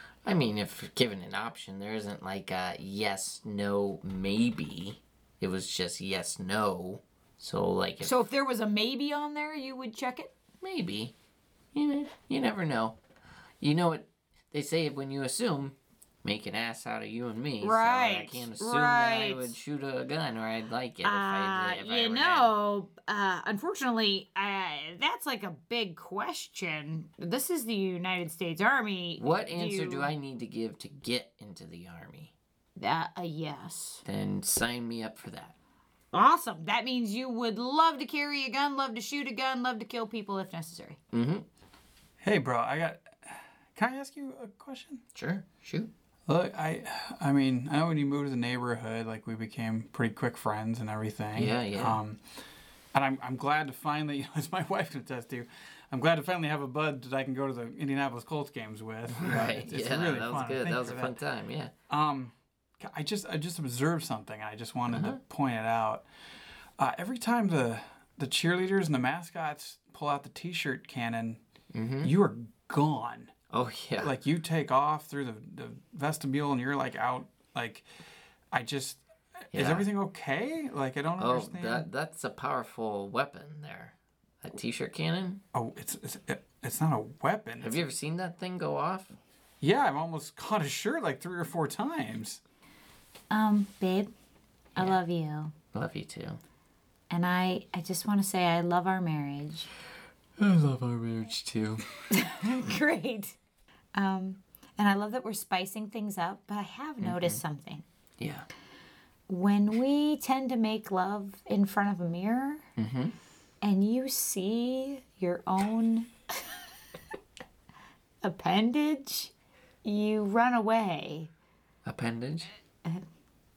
I mean, if given an option, there isn't like a yes, no, maybe. It was just yes, no. So like, if So if there was a maybe on there, you would check it. maybe. You know, you never know. You know what they say when you assume, make an ass out of you and me. So I Right, can't assume that I right. would shoot a gun or I'd like it if Uh, I did. If I you were know, uh, unfortunately, uh, that's like a big question. This is the United States Army. that. What answer do you- I need to give to get into the army? Uh, a yes. Then sign me up for that. Awesome. That means you would love to carry a gun, love to shoot a gun, love to kill people if necessary. Mm-hmm. Hey, bro, I got. Can I ask you a question? Sure. Shoot. Look, I, I mean, I know when you moved to the neighborhood, like we became pretty quick friends and everything. Yeah, yeah. Um, and I'm, I'm glad to finally, as my wife can attest to, I'm glad to finally have a bud that I can go to the Indianapolis Colts games with. Right. It's- it's yeah, that really fun. was good. Thank That you was a for fun time. Yeah. Um, I just I just observed something. I just wanted Uh-huh. to point it out. Uh, every time the the cheerleaders and the mascots pull out the T-shirt cannon, Mm-hmm. you are gone. Oh yeah. Like you take off through the, the vestibule and you're like out. Like I just is Yeah. everything okay? Like I don't oh, understand. that that's a powerful weapon there. That t-shirt cannon. Oh, it's it's it- it's not a weapon. Have you ever seen that thing go off? yeah, I've almost caught a shirt like three or four times. Um, babe, I love you. Love you too. And I, I just want to say I love our marriage. I love our marriage too. Great. Um, and I love that we're spicing things up, but I have Mm-hmm. noticed something. Yeah. when we tend to make love in front of a mirror and you see your own appendage, you run away. Appendage.